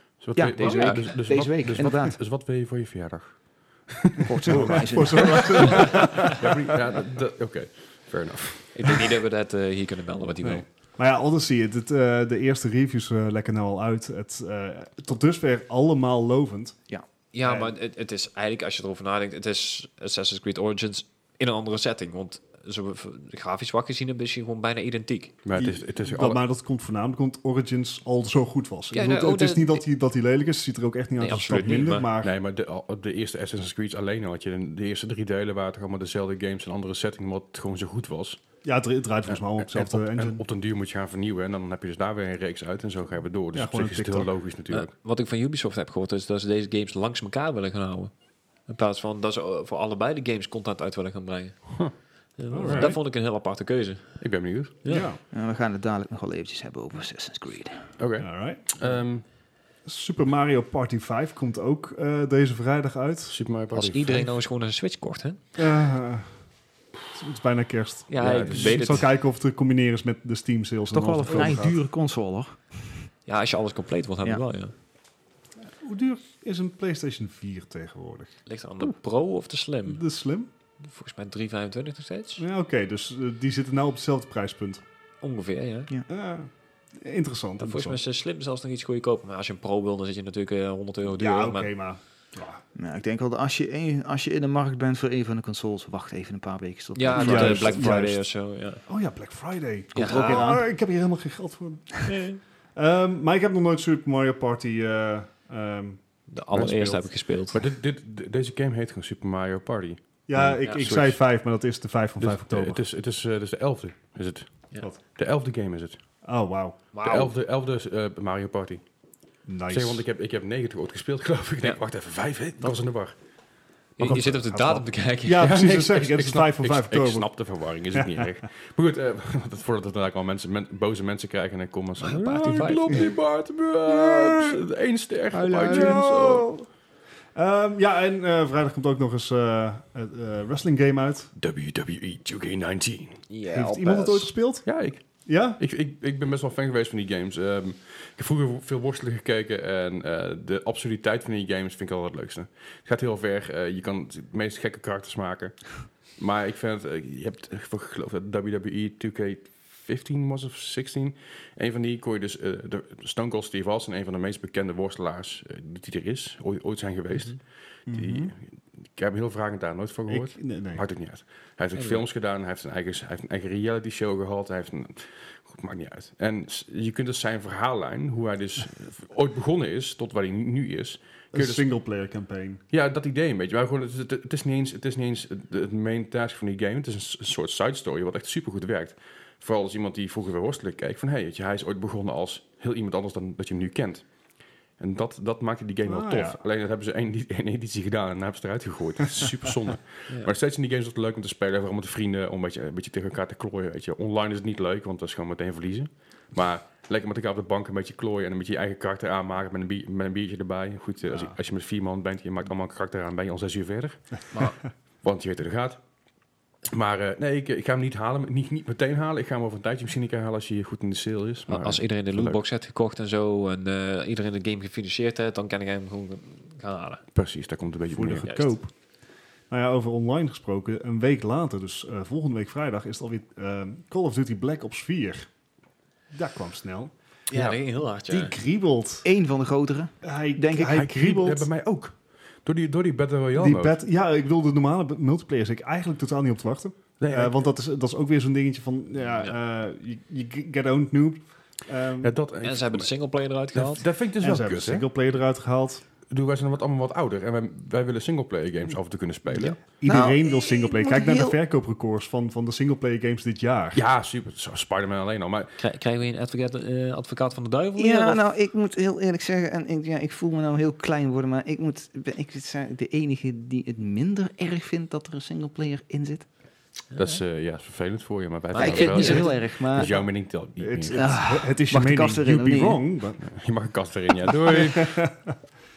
Dus wat Ja, wil je- deze wat- week. Dus, dus Deze wat, week, dus Wat, inderdaad. dus wat wil je voor je verjaardag? Forza Horizon. Voor zo'n- Ja, maar- ja, dat- dat- Oké, fair enough. Ik denk niet dat we dat eh, hier kunnen melden wat hij Nee. wil. Maar ja, Odyssey, het, het, eh, de eerste reviews eh, lekker nou al uit. Het, eh, tot dusver allemaal lovend. Ja, Eh. maar het, het is eigenlijk, als je erover nadenkt, het is Assassin's Creed Origins in een andere setting. Want zo, grafisch wat gezien heb, is hij gewoon bijna identiek. Maar het is, het is dat, alle- maar dat komt voornamelijk omdat Origins al zo goed was. Ik Ja, bedoel, nou, het oh, is de- niet dat hij dat hij lelijk is. Het ziet er ook echt niet uit Nee, als een stap absoluut niet, minder. maar Nee, maar de, al- de eerste Assassin's Creed alleen al. Had je de, de eerste drie delen waren toch allemaal dezelfde games en andere setting, wat het gewoon zo goed was. ja, het, het draait volgens mij allemaal op en, dezelfde en engine. op den duur moet je gaan vernieuwen en dan heb je dus daar weer een reeks uit en zo gaan we door. Dus Ja, op gewoon zich is een het heel logisch natuurlijk. Eh, wat ik van Ubisoft heb gehoord, is dat ze deze games langs elkaar willen gaan houden. In plaats van dat ze eh, voor allebei de games content uit willen gaan brengen. Ja, Alright. Dat vond ik een heel aparte keuze. Ik ben benieuwd. ja, Ja. En we gaan het dadelijk nog wel eventjes hebben over Assassin's Creed. Oké. alright. Ehm, Super Mario Party 5 komt ook eh, deze vrijdag uit. Super Mario Party Als iedereen vijf. nou eens gewoon een Switch kocht, hè? Eh, het is bijna kerst. Ja, Ja, ik dus weet Ik het. zal kijken of het te combineren is met de Steam sales. en Toch wel alles een wat vrij erover gaat. dure console hoor. Ja, als je alles compleet wilt hebben, Ja. wel, ja. Hoe duur is een PlayStation 4 tegenwoordig? Ligt er aan de Pro of de Slim? Dat is slim. Volgens mij 3,25 nog steeds. Ja, Oké, dus eh, die zitten nou op hetzelfde prijspunt. Ongeveer, ja. Eh, interessant. Dan volgens mij interessant. is de Slim zelfs nog iets goedkoper. Maar als je een Pro wil, dan zit je natuurlijk eh, 100 euro duurder. Ja, oké, maar maar... ja. Nou, ik denk wel dat als je, een- als je in de markt bent voor een van de consoles, wacht even een paar weken tot ja Black tot, eh, Friday. juist, Black Friday juist. of zo. Ja. Oh ja, Black Friday. Komt Ja. er ook weer aan. Ah, ik heb hier helemaal geen geld voor. Nee. Ehm, maar ik heb nog nooit Super Mario Party... eh, ehm, De allereerste Gespeeld. heb ik gespeeld. Maar dit, dit, de- deze game heet gewoon Super Mario Party. ja, Ja, ik, ik Switch. zei 5, maar dat is de 5 van Dus, 5 oktober. eh, Het is, het is, eh, dus de elfde, is het. Ja. Wat? De elfde game is het. Oh, wauw. De elfde, elfde eh, Mario Party. Nice. Zeg, want ik heb, ik heb 90 ooit gespeeld, geloof ik. Ik denk, Ja. wacht even, vijf, hè? Dat was in de war. Je, je zit op de Gaat datum te kijken. Ja, precies, nee, dat zeg ik. Het is de snap- 5 van 5 ik, ik oktober. snap de verwarring, is het niet erg. Maar goed, eh, want het- voordat we daar al mensen, men- boze mensen krijgen en comments. Maar Bart, die "Ah, vijf." klopt niet, Bart. Eén ster op Huilen, iTunes. huilen. oh. Ehm, ja, en eh, vrijdag komt ook nog eens eh, het eh, wrestling game uit. WWE 2K19. Ja, Heeft iemand het ooit gespeeld? Ja, ik, Ja? ik, ik, ik ben best wel fan geweest van die games. Ehm, ik heb vroeger veel worstelen gekeken en eh, de absurditeit van die games vind ik al het leukste. Het gaat heel ver, eh, je kan de meest gekke karakters maken. Maar ik vind, het, eh, je hebt, eh, ik geloof dat E WWE 2K15 was of 16. Een van die kon je dus, eh, de Stone Cold Steve Austin, een van de meest bekende worstelaars eh, die er is, ooit, ooit zijn geweest. die, ik heb heel vragend daar nooit van gehoord. Mhm. Ik, nee, nee. Maakt ook niet uit. Hij heeft ook Nee, films gedaan, hij heeft een eigen, hij heeft een eigen reality show gehad. Hij heeft een, goed, maakt niet uit. En s- je kunt dus zijn verhaallijn, hoe hij dus ooit begonnen is, tot waar hij nu- nu is. Een Kun je dus, singleplayer campaign. ja, dat idee een beetje. Maar gewoon, het, het, het is niet eens, het, is niet eens de- het main task van die game. Het is een, s- een soort side story, wat echt supergoed werkt. Vooral als iemand die vroeger weer worstelen keek, van hé, hey, hij is ooit begonnen als heel iemand anders dan dat je hem nu kent. En dat, dat maakte die game wel Ah, tof. ja. Alleen dat hebben ze één, één editie gedaan en dan hebben ze het eruit gegooid. Dat is super zonde. Maar nog steeds in die games is het leuk om te spelen. Vooral met de vrienden. Om een beetje, een beetje tegen elkaar te klooien. Weet je. Online is het niet leuk, want dat is gewoon meteen verliezen. Maar lekker met elkaar op de bank een beetje klooien. En een beetje je eigen karakter aanmaken met een, bier- met een biertje erbij. Goed, eh, als, je, Ja. als je met vier man bent, je maakt allemaal een karakter aan. Ben je al zes uur verder. Maar- Want je weet hoe het gaat. Maar eh, nee, ik, ik ga hem niet halen. Niet, niet meteen halen. Ik ga hem over een tijdje misschien een keer halen als hij goed in de sale is. Maar, Als iedereen de leuk. lootbox heeft gekocht en zo, en eh, iedereen de game gefinancierd heeft, dan kan ik hem gewoon gaan halen. Precies, daar komt het een beetje op Voor de neer. Juist. goedkoop. Nou ja, over online gesproken. Een week later, dus eh, volgende week vrijdag, is het alweer ehm, Call of Duty Black Ops 4. Dat kwam snel. Ja, dat ging heel hard, ja. Die kriebelt. Eén van de grotere. Hij, Denk ik, hij, Hij kriebelt. kriebelt. Bij mij ook. Door die, door die Battle Royale Die mode. bed, ja, ik bedoel, de normale b- multiplayer zit ik eigenlijk totaal niet op te wachten. Nee, Eh, hij- want dat is, dat is ook weer zo'n dingetje van, ja, eh, je je get owned noob. Ehm, ja, dat, En ze hebben de singleplayer eruit dat, gehaald. dat vind ik en dus ze wel hebben kut, hè? singleplayer eruit gehaald. Doe, wij zijn wat allemaal wat ouder en wij, wij willen singleplayer games af en toe kunnen spelen. Iedereen Nou, wil ik singleplayer. moet Kijk naar de heel- verkooprecords van, van de singleplayer games dit jaar. Ja, super. Zo, Spider-Man alleen al. Maar Krij- Krijgen we een advocaat, eh, advocaat van de duivel? hier, Ja, of- nou, ik moet heel eerlijk zeggen, en ik, ja, ik voel me nou heel klein worden, maar ik, moet, ik ben de enige die het minder erg vindt dat er een singleplayer in zit. dat is, eh, ja, is vervelend voor je. Maar wij Maar Ja, Ah, ik vinden vind wel- het niet zo ja, heel erg, Dus maar jouw mening telt niet Het, meer. het, Ah, het is je mag de mening, kast erin, you be of niet? wrong. maar- Je mag een kast erin, ja. Doei.